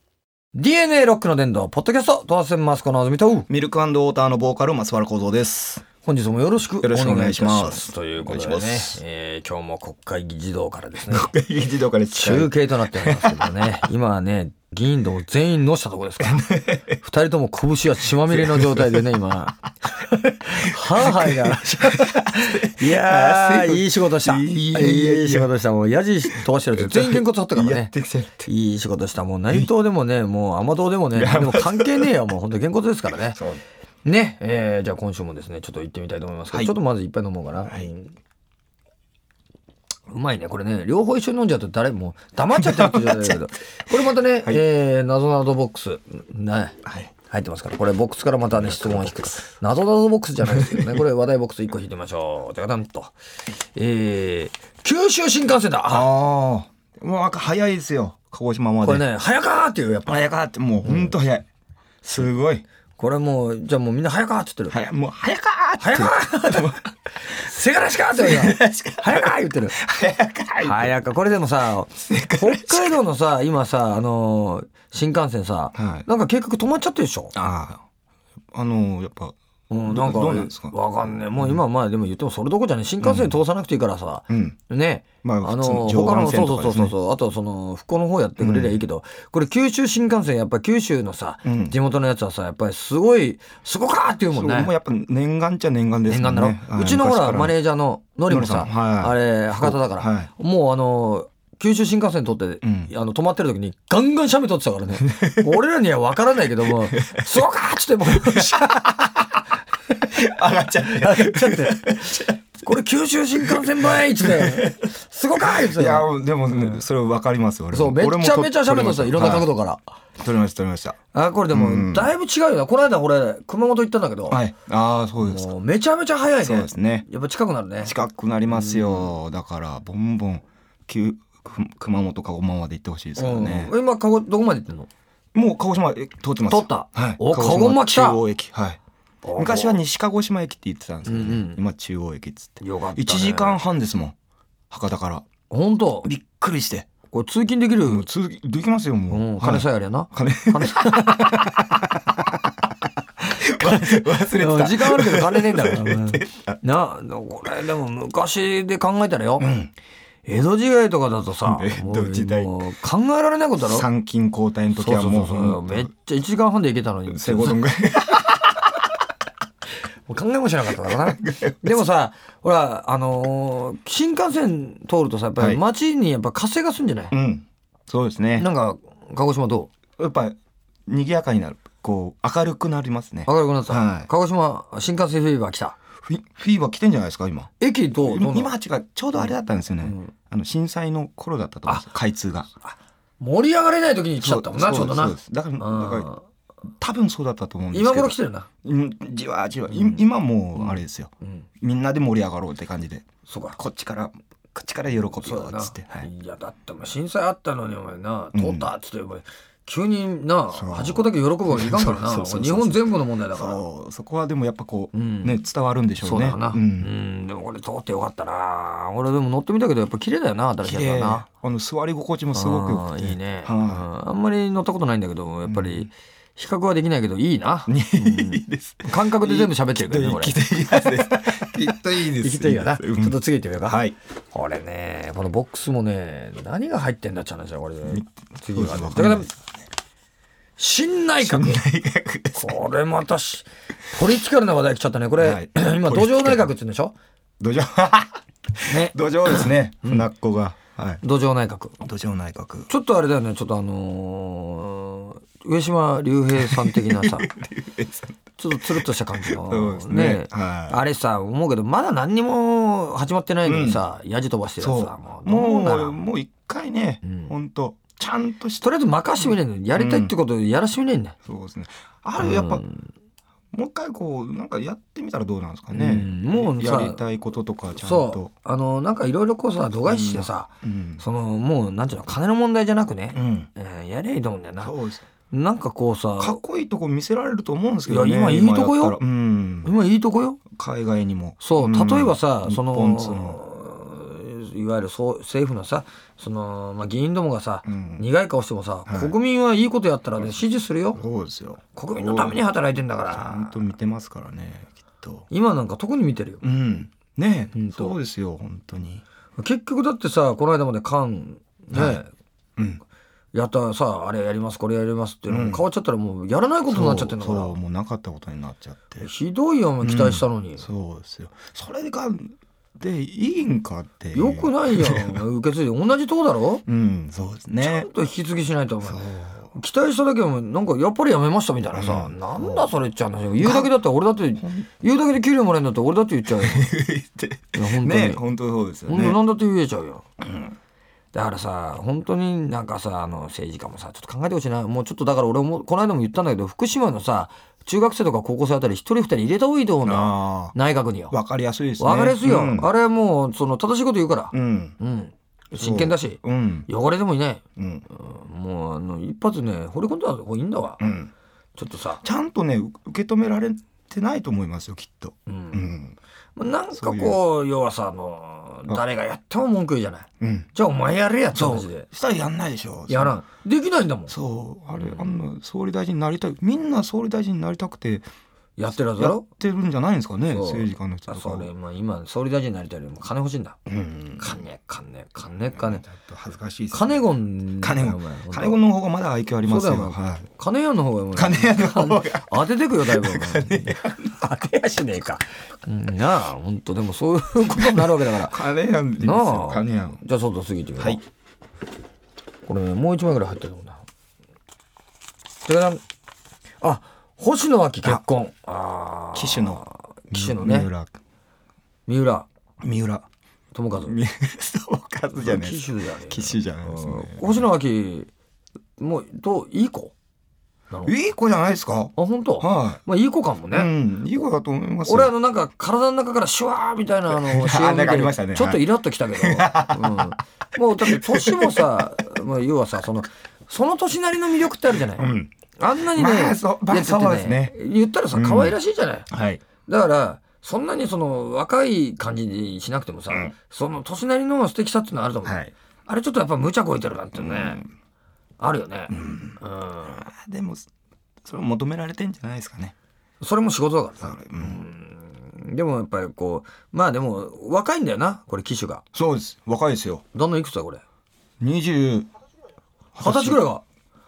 DNA ロックの伝道、ポッドキャスト、当選マスコのあずみと、ミルクウォーターのボーカル、松原幸三です。本日もよろしくおよ願ろいいしたしくお願ます。いしますということでお願いしねます、えー今日も国会議事堂からです ね、自動化です。 中継となっておりますけど ね、今はね、議員ども全員のしたとこですから、二人とも拳は血まみれの状態でね、今、ハー ハイが、いやー、いい仕事した。いやいやいやいい仕事した。もう、やじ飛ばしてるやつ全員原稿取ったからやねっ。てきてるって。いい仕事した。もう内藤でもね、もう甘党でもね、でも関係ねえよ。もう本当原稿ですからね。そう。ね、えーじゃあ今週もですね、ちょっと行ってみたいと思いますけど、はいちょっとまずいっぱい飲もうかな。うんうまいね。これね、両方一緒に飲んじゃうと誰も 黙っちゃってるって状態だけど、これまたね、えー、謎謎ボックス、ね、はい。入ってますから、これボックスからまたね、質問を引く。謎謎ボックスじゃないですけど ね、これ話題ボックス1個引いてみましょう。じゃがんと。えー、九州新幹線だあああ。もうなんか早いですよ。鹿児島まで。これ。ね、早かーっていう、やっぱ。早かって、もうほんと早い。すごい。これもう、じゃあもうみんな早かーって言ってる。早い。もう早かーって早かーって。せがらしかーって言うよ早かー言ってる。早かーい。早かこれでもさ北海道のさ今さあのー新幹線さ、 はいなんか計画止まっちゃってるでしょ、ああ。あのー、やっぱ。うん、どなんかどうなんですかわかんねえもう今まあでも言ってもそれどころじゃねえ新幹線通さなくていいからさ、うん。ねまあの普通のー常他のそ磐う線そうとかそでうすねそうあとはその復興の方やってくれりゃいいけど、これ九州新幹線やっぱ九州のさ、うん地元のやつはさやっぱりすごいすごかーって言うもそうんねもうやっぱ念願っちゃ念願です念も願だろんね。はいうちのほ昔らからマネージャーのノリもさノリさんはいあれ博多だから、はいもうあの九州新幹線通って、うんあの止まってる時にガンガン斜面取ってた からね俺らには分からないけども「すごか!」っつっても う上がっちゃって。上がっちゃって「これ九州新幹線ばい!」っつって「すごか!」っつっいてや、でもね、それ分かります、俺も。そうめっちゃめちゃ斜面取ってたいろんな角度が。から、撮りました、撮りました。あこれでもだいぶ違うよなこの間俺熊本行ったんだけど、はい。ああ、そうですか。もうめちゃめちゃ速いねそうですね。やっぱ近くなるね近くなりますよ。だから、ボンボン、きゅく熊本か馬まで行ってほしいですからねう。ん、今かごどこまで行ってんのもう鹿児島え通ってます。通ったはい。お鹿児島来た中央駅。はい。昔は西鹿児島駅って言ってたんですけどね、うんうん今中央駅っつって。よかったね1時間半ですもん。博多から。本当びっくりして。これ通勤できる、もう続き、できますよ、うもう。ん、金はさえありゃな。い金 金さ忘れてた。時間あるけど金ねえん だから。な、これでも昔で考えたらよ。江戸時代とかだとさ、 江戸時代もうもう考えられないことだろ。参勤交代の時はもう、そうそうそうほんとめっちゃ1時間半で行けたのに。セゴドンぐらい。もう考えもしなかったからな。 でもさ、ほら、あのー新幹線通るとさ、やっぱはりい街にやっぱ活性化するんじゃない、 うん。そうですね。なんか、鹿児島どやっぱ、賑やかになる。こう、明るくなりますねう。明るくなった、はい鹿児島新幹線フィーバー来た。フィフィーバー来てんじゃないですか、今。駅どうどうなの今8がちょうどあれだったんですよね、あの震災の頃だったと思うんですよ開通が盛り上がれない時に来ちゃったもんな、ちそょううどですな。そうですだからうんだから多分そうだったと思うんですけ今ど頃来てるな。うんじわじわ、い今もうあれですよ、うん。みんなで盛り上がろうって感じでそうか。こっちからこっちから喜ぶよそうだっな。つって、はい、い、や、だってもう震災あったのに、お前な、ん通ったっつって、お前、急にな、そう端っこだけ喜ぶわけいかんからな。そうそこうそうそうれ日本全部の問題だから。そうそこはでもやっぱこう、うんね伝わるんでしょうねそうだよな、うん。んでもこれ通ってよかったな。俺でも乗ってみたけど、やっぱ綺麗だよな、新しい綺やつ麗はなあ。の座り心地もすごく良あくーていいね、はうんあんまり乗ったことないんだけど、やっぱり、比較はできないけど、いい な。い、いいです感覚で全部喋ってるからね、これ。きっといいやつですきっといいです行 きたいよな。ちうんょっと次行ってみようか。はいこれね、このボックスもね、何が入ってんだっちゃうんですよ、これ。次は。だそうですねから、新内 閣。これまたし、ポリティカルな話題来ちゃったね。これ、はい今、土壌内閣って言うんでしょ土壌ね。土壌ですね船っ子が、はい土壌内閣。土壌内 閣ちょっとあれだよね、ちょっとあのー上島竜兵さん的な さ、ちょっとつるっとした感じそうので。すねね。はいあれさ、思うけど、まだ何にも始まってないのにさ、やじ飛ばしてるやつさ、そもうう、どうなもうのもう一回ね、んほんとちゃんとしとたりあえず任してみれんのやりたいってことでやらしてみれんね、そうですねあれやっぱ、もう一回こうなんかやってみたらどうなんですかね、うんもうさやりたいこととかちゃんそとうあのなんかいろいろこうさ度外視してさ、うん、そのもうなんていうの金の問題じゃなくね、うんえーやりゃいいと思うんだよなそうですなんかこうさかっこいいとこ見せられると思うんですけど、ね、いや今いいとこよやったらうん、今いいとこよ海外にもそう例えばさ、うんそ日本っつうののいわゆるそう政府のさその、まあ、議員どもがさ、うん苦い顔してもさ、はい国民はいいことやったらね支持するよそうですよ国民のために働いてんだかちゃんらと見てますからねきっと今なんか特に見てるようんねほんえとそうですよ本当に結局だってさこの間まで菅ね、はうんやったさあれやりますこれやりますっていうのうんも変わっちゃったらもうやらないことになっちゃってんだかそうらそうもうなかったことになっちゃってひどいよお前期待したのに、そうですよそれがでいいんかっていうよくないよ受け継いで同じ党だろうんそうですちゃ ねんと引き継ぎしないとお前そう期待しただけでもなんかやっぱりやめましたみたいなさ、うんなんだそれっちゃうの言うだけだったら俺だって言うだけで給料もらえるんだったら俺だって言っちゃうよいや本当に、 ねえ本当そうですよ本当ね何だって言えちゃうよ、だからさ本当になんかさあの政治家もさちょっと考えてほしいなもうちょっとだから俺もこの間も言ったんだけど福島のさ中学生とか高校生あたり一人二人入れた方がいいと思うんだよあ内閣によあわかりやすいですね分かりやすいよ、うんあれはもうその正しいこと言うからうんうん、真剣だしうん汚れでもいない、うんうんもうあの一発ね掘り込んだ方がいいんだわ、うんちょっとさ、ちゃんとねう受け止められてないと思いますよきっとうんうんまあなんかそうこう要はさあの誰がやっても文句言うじゃないうんじゃあお前やれやってそ話でうしたらやんないでしょやらんできないんだもんそうあれあんな総理大臣になりたいみんな総理大臣になりたくてやってるはずだやっろてるんじゃないんですかねそう政治家の人あとかそれまあ今総理大臣になりたいよりも金欲しいんだうん金金金金ちょっと恥ずかしいです金ゴン金ゴンお前ほんと金子の方がまだ愛嬌ありますよそうだよはい金屋の方がお前金屋 の方が当ててくよだいぶお前当てやしねえかうんなあ本当でもそういうことになるわけだから金やんですなよあ金やんじゃあちょっと次行ってみようはいこれねもう一枚ぐらい入ってるもんなてかなあ星野亜紀結婚ああ騎手の騎手のね三浦三浦三浦友和三浦そう数じゃない騎手だね騎手じゃないですねうん星野亜紀もうどういい子なのあいい子じゃないですか本当はまあいい子かもいね、うんいい子だと思いますよ俺あのなんか体の中からシュワーみたいなあの CM 見なんてか ありましたねちょっとイラっときたけど、うん、もうだって年もさ、 まあ、要はさそのその年なりの魅力ってあるじゃない、うんあんなにね、まあそうまあやつってそうですね言ったらさうん可愛らしいじゃない、はいだからそんなにその若い感じにしなくてもさ、うんその年なりの素敵さっていうのはあると思う、はいあれちょっとやっぱ無茶こいてるなんてね、うんあるよね、うんでもそれを求められてんじゃないですかねそれも仕事だからさ、うんでもやっぱりこうまあでも若いんだよなこれ機種がそうです若いですよどんどんいくつだこれ二二十十歳ぐらいが